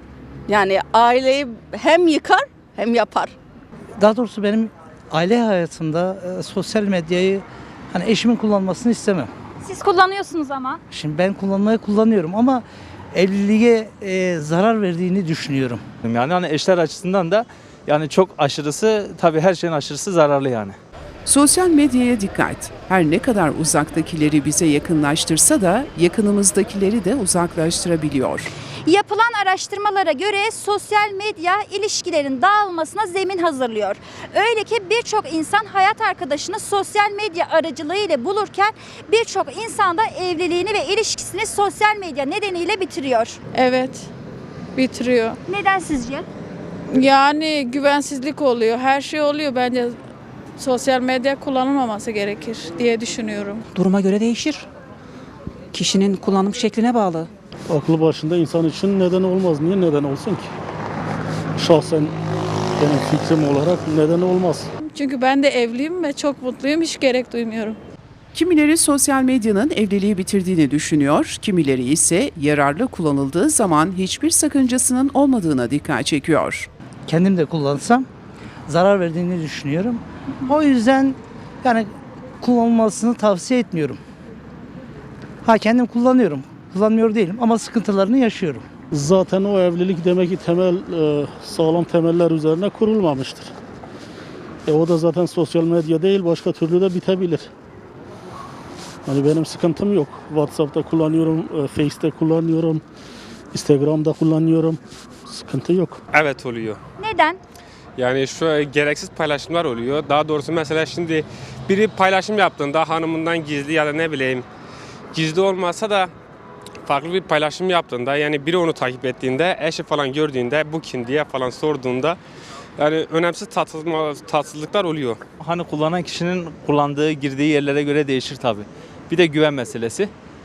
Yani aileyi hem yıkar hem yapar. Daha doğrusu benim aile hayatımda e, sosyal medyayı hani eşimin kullanmasını istemem. Siz kullanıyorsunuz ama. Şimdi ben kullanmayı kullanıyorum ama evliliğe e, zarar verdiğini düşünüyorum. Yani hani eşler açısından da yani çok aşırısı tabii her şeyin aşırısı zararlı yani. Sosyal medyaya dikkat. Her ne kadar uzaktakileri bize yakınlaştırsa da yakınımızdakileri de uzaklaştırabiliyor. Yapılan araştırmalara göre sosyal medya ilişkilerin dağılmasına zemin hazırlıyor. Öyle ki birçok insan hayat arkadaşını sosyal medya aracılığıyla bulurken birçok insan da evliliğini ve ilişkisini sosyal medya nedeniyle bitiriyor. Evet, bitiriyor. Neden sizce? Yani güvensizlik oluyor, her şey oluyor. Bence sosyal medya kullanılmaması gerekir diye düşünüyorum. duruma göre değişir. Kişinin kullanım şekline bağlı. aklı başında insan için neden olmaz. Niye neden olsun ki? Şahsen benim fikrim olarak neden olmaz. Çünkü ben de evliyim ve çok mutluyum, hiç gerek duymuyorum. Kimileri sosyal medyanın evliliği bitirdiğini düşünüyor, kimileri ise yararlı kullanıldığı zaman hiçbir sakıncasının olmadığına dikkat çekiyor. Kendim de kullansam zarar verdiğini düşünüyorum. O yüzden yani kullanılmasını tavsiye etmiyorum. Ha kendim kullanıyorum. Kullanmıyor değilim ama sıkıntılarını yaşıyorum. Zaten o evlilik demek ki temel e, sağlam temeller üzerine kurulmamıştır. E o da zaten sosyal medya değil başka türlü de bitebilir. Hani benim sıkıntım yok. WhatsApp'ta kullanıyorum, e, Face'te kullanıyorum, Instagram'da kullanıyorum. Sıkıntı yok. Evet oluyor. Neden? Yani şu gereksiz paylaşımlar oluyor. Daha doğrusu mesela şimdi biri paylaşım yaptığında hanımından gizli ya da ne bileyim gizli olmasa da farklı bir paylaşım yaptığında yani biri onu takip ettiğinde eşi falan gördüğünde bu kim diye falan sorduğunda yani önemsiz tatsızma, tatsızlıklar oluyor. Hani kullanan kişinin kullandığı, girdiği yerlere göre değişir tabii. Bir de güven meselesi.